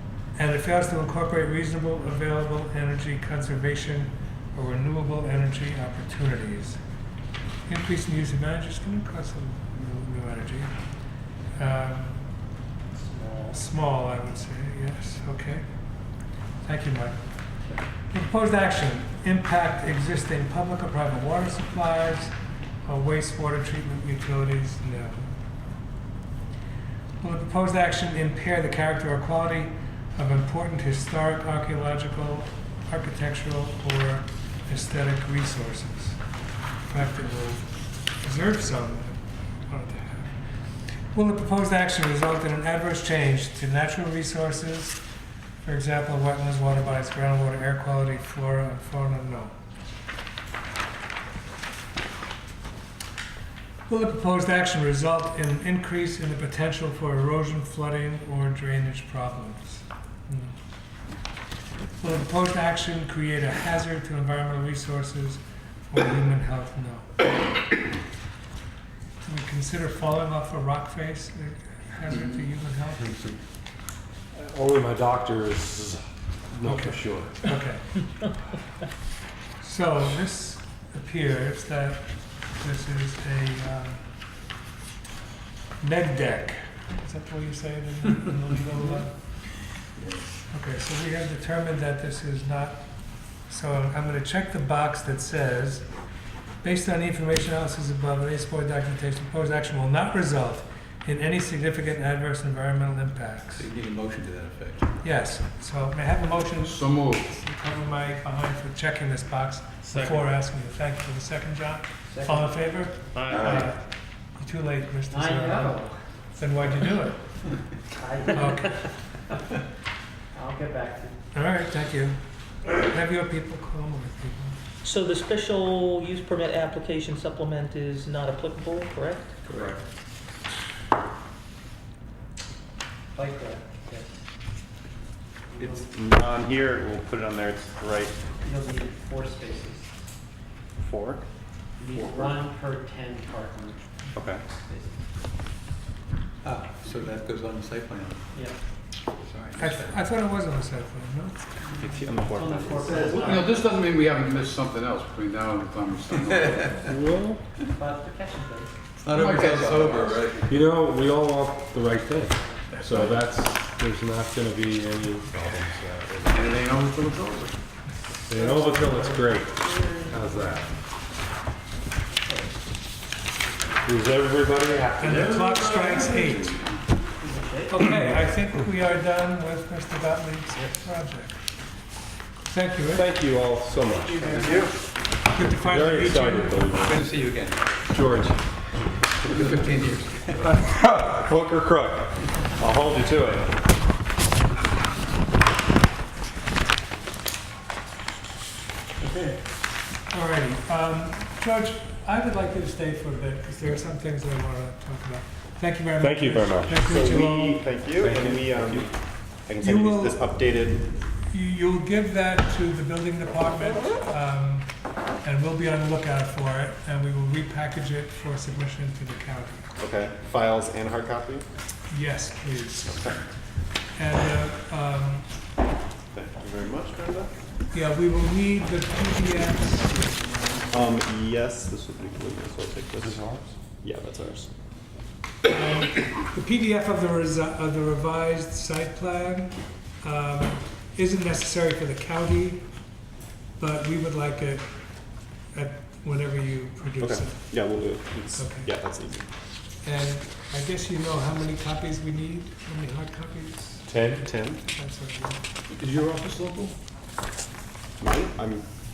and it fails to incorporate reasonable available energy conservation or renewable energy opportunities? Increase in the use of energy is going to cause some new, new energy. Um, small, I would say, yes, okay. Thank you, Mike. The Proposed action, impact existing public or private water supplies or wastewater treatment utilities, no. Will the proposed action impair the character or quality of important historic, archaeological, architectural, or aesthetic resources? In fact, it will preserve some that we wanted to have. Will the proposed action result in an adverse change to natural resources, for example, wetlands, water bodies, groundwater, air quality, flora, and fauna, no. Will the proposed action result in an increase in the potential for erosion, flooding, or drainage problems? No. Will the proposed action create a hazard to environmental resources or human health? No. Do we consider falling off a rock face a hazard to human health? Only my doctor is not for Okay. sure. Okay. So this appears that this is a um, neg deck. Is that what you say it in the in the legal? uh? Okay, so we have determined that this is not, so I'm going to check the box that says, based on the information analysis above and any support documentation, proposed action will not result in any significant adverse environmental impacts. So you need a motion to that effect. Yes, so may I have a motion? So moved. cover my behind for checking this box before asking you. Thank you for the second, John. All in favor? Aye. You're too late, Mr. I Serrano. know. Then why'd you do it? I, Okay, I'll get back to you. all right, thank you. Have your people call my people. So the special use permit application supplement is not applicable, correct? Correct. Like that. Okay. It's on here, we'll put it on there, it's right You'll need four spaces. four, You need one per ten parking okay. spaces. Ah, so that goes on the site plan. Yeah. I, Sorry. th- I thought it was on the cell phone, It's on the floor On the plan. four You know, this doesn't mean we haven't missed something else between now and the time we start. But the catch and base. It's not over till it's over, right? You know, we all want the right thing. So that's, there's not gonna be any problems. uh, And it ain't over till it's over. in- In Overkill, it's great. How's that? Is everybody happy? no? And the clock strikes eight. Okay, I think we are done with Mr. Gottlieb's project. Thank you, Rick. Thank you all so much. Good to finally Very meet you. excited, believe Good to see you again. me. George, It's been 15 years. hook or crook? I'll hold you to it. All righty. Um, George, I would like you to stay for a bit because there are some things that I want to talk about. Thank you very much. Thank you very much. Nice to So meet you all. we, thank you, and we, um, I can send You you this this will- updated, You- You'll give that to the building department um, and we'll be on the lookout for it and we will repackage it for submission to the county. okay, files and hard copy? Yes, please. Okay, And uh, um, thank you very much, Brenda. yeah, we will need the PDFs. Um, yes, this would be good, so I'll take this. This is ours? Yeah, that's ours. The PDF of the resi- of the revised site plan um, isn't necessary for the county, but we would like it at whenever you produce Okay, it. yeah, we'll do it. It's, Okay. yeah, that's easy. And I guess you know how many copies we need, how many hard copies? Ten? Ten. That's what we- Is your office local? Mine? I'm,